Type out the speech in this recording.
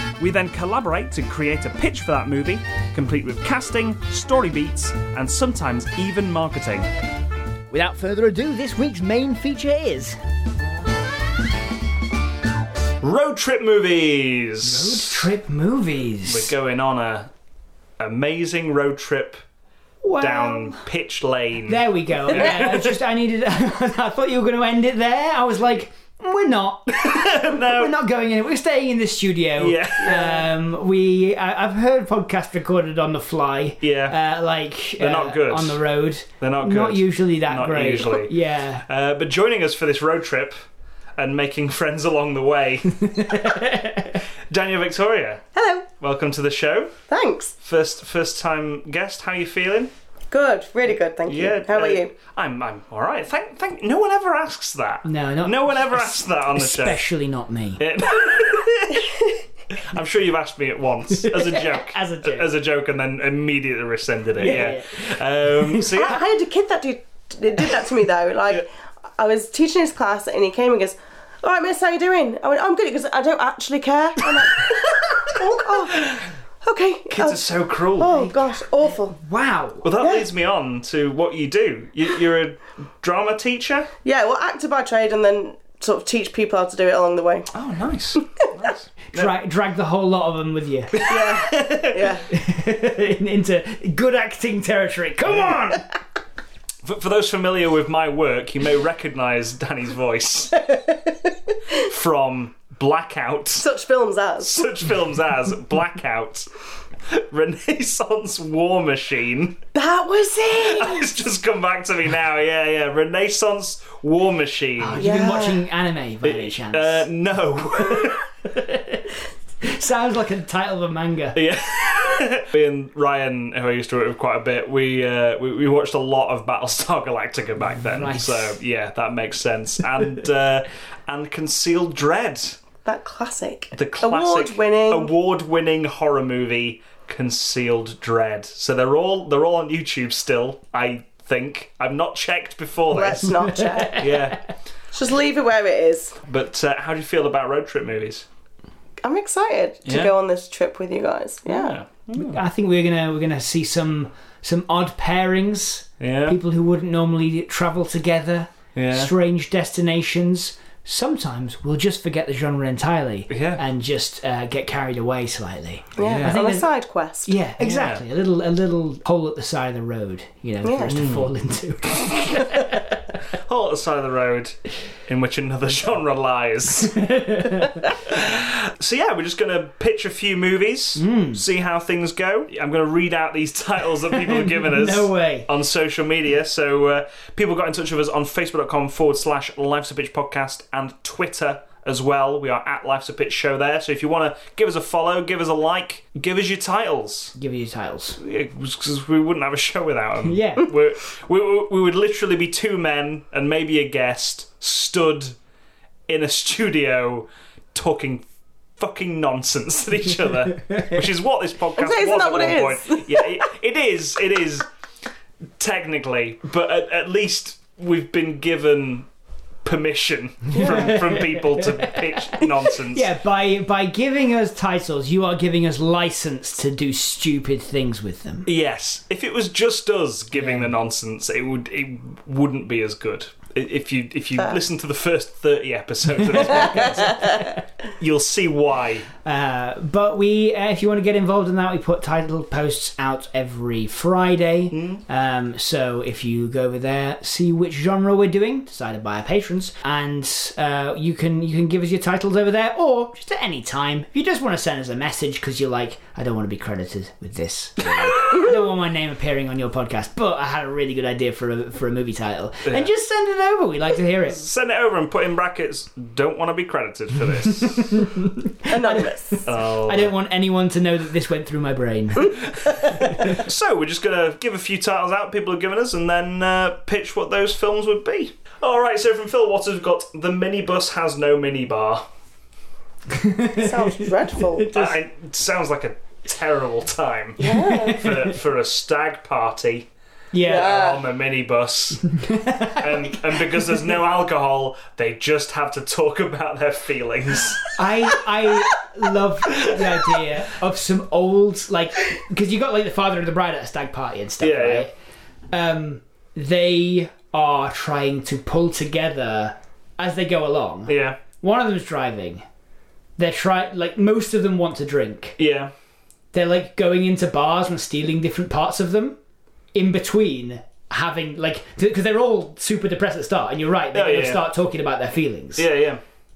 We then collaborate to create a pitch for that movie, complete with casting, story beats, and sometimes even marketing. Without further ado, this week's main feature is. Road trip movies. Trip movies. We're going on a amazing road trip Well, down pitch lane. There we go. Yeah, I just I needed. I thought you were going to end it there. I was like, we're not. We're not going in. We're staying in the studio. Yeah. Um. We. I, I've heard podcasts recorded on the fly. Yeah. Uh, like They're not good. on the road. They're not good. Not usually that Not great. usually. Yeah. Uh, but joining us for this road trip and making friends along the way, Daniel Victoria. Hello. Welcome to the show. Thanks. First first time guest. How you feeling? Good. Really good. Thank you. How uh, are you? I'm I'm all right. Thank thank. No one ever asks that. No, not- no one ever asks that on the show. Especially not me. I'm sure you've asked me it once as a joke. As a joke. As a joke, and then immediately rescinded it. Yeah. Um, so I yeah. I had a kid that did, did that to me though. Like, I was teaching his class and he came and goes, "All right, Miss, how you doing?" I went, "I'm good because I don't actually care." I'm like, oh, oh, okay. Kids oh, are so cruel. oh gosh, awful. Wow. Well, that leads me on to what you do. You, you're a drama teacher. Yeah. Well, actor by trade and then sort of teach people how to do it along the way. Oh, nice. nice. Dra- drag the whole lot of them with you Yeah. in- into good acting territory. Come on. For, for those familiar with my work, you may recognise Danny's voice from Blackout. Such films as. Such films as Blackout, Renaissance War Machine. That was it. It's just come back to me now. Yeah, yeah. Renaissance War Machine. You've Yeah. been watching anime by any chance? Uh, no. Sounds like a title of a manga. me and Ryan, who I used to work with quite a bit, we uh, we, we watched a lot of Battlestar Galactica back then. Right. So yeah, that makes sense. And uh, and Concealed Dread. That classic. the classic Award-winning. award-winning horror movie Concealed Dread. So they're all they're all on YouTube still. I think I've not checked before Let's this. not check. yeah, Just leave it where it is. but uh, how do you feel about road trip movies? I'm excited to Yeah. go on this trip with you guys. Yeah. I think we're gonna we're gonna see some some odd pairings. Yeah. People who wouldn't normally travel together. Yeah. Strange destinations. Sometimes we'll just forget the genre entirely Yeah. and just uh, get carried away slightly. Yeah. Yeah. I think On a that- side quest. Yeah, exactly. A little a little hole at the side of the road, you know, for us to fall into. Hole at the side of the road, in which another genre lies. so yeah, we're just gonna pitch a few movies, Hmm. see how things go. I'm gonna read out these titles that people have given us. No way. on social media. So uh, people got in touch with us on facebook.com forward slash Life's a Pitch podcast and Twitter as well. We are at Life's a Pitch show there. So if you want to give us a follow, give us a like, give us your titles. Give you your titles. Because we wouldn't have a show without them. Yeah. We're, we, we would literally be two men and maybe a guest stood in a studio talking fucking nonsense at each other, which is what this podcast Isn't was that at one what it point. is? Yeah, it, it is. It is technically, but at, at least we've been given permission from, from people to pitch nonsense. Yeah, by by giving us titles, you are giving us license to do stupid things with them. Yes, if it was just us giving the nonsense, it would it wouldn't be as good. I- If you if you listen to the first thirty episodes of this podcast, you'll see why. Uh, but we, uh, if you want to get involved in that, we put title posts out every Friday. Um, so if you go over there, see which genre we're doing, decided by our patrons, and uh, you can you can give us your titles over there, or just at any time. If you just want to send us a message because you're like, I don't want to be credited with this. I don't want my name appearing on your podcast, but I had a really good idea for a, for a movie title, and just send it over. We like to hear it. Send it over and put in brackets. Don't want to be credited for this. Anonymous. oh. I don't want anyone to know that this went through my brain. So we're just going to give a few titles out people have given us and then uh, pitch what those films would be. All right, so from Phil Waters, we've got The Minibus Has No Minibar. Sounds dreadful. It does- I- it sounds like a terrible time for, for a stag party yeah. Yeah. on a minibus. and, and because there's no alcohol, they just have to talk about their feelings. I I love the idea of some old like because you got like the father and the bride at a stag party and stuff, Yeah, yeah. right? Um, they are trying to pull together as they go along. Yeah, One of them's driving. They're try like most of them want to drink. yeah. They're like going into bars and stealing different parts of them. In between having like because they're all super depressed at the start, and you're right. They Oh, yeah. start talking about their feelings. Yeah, yeah.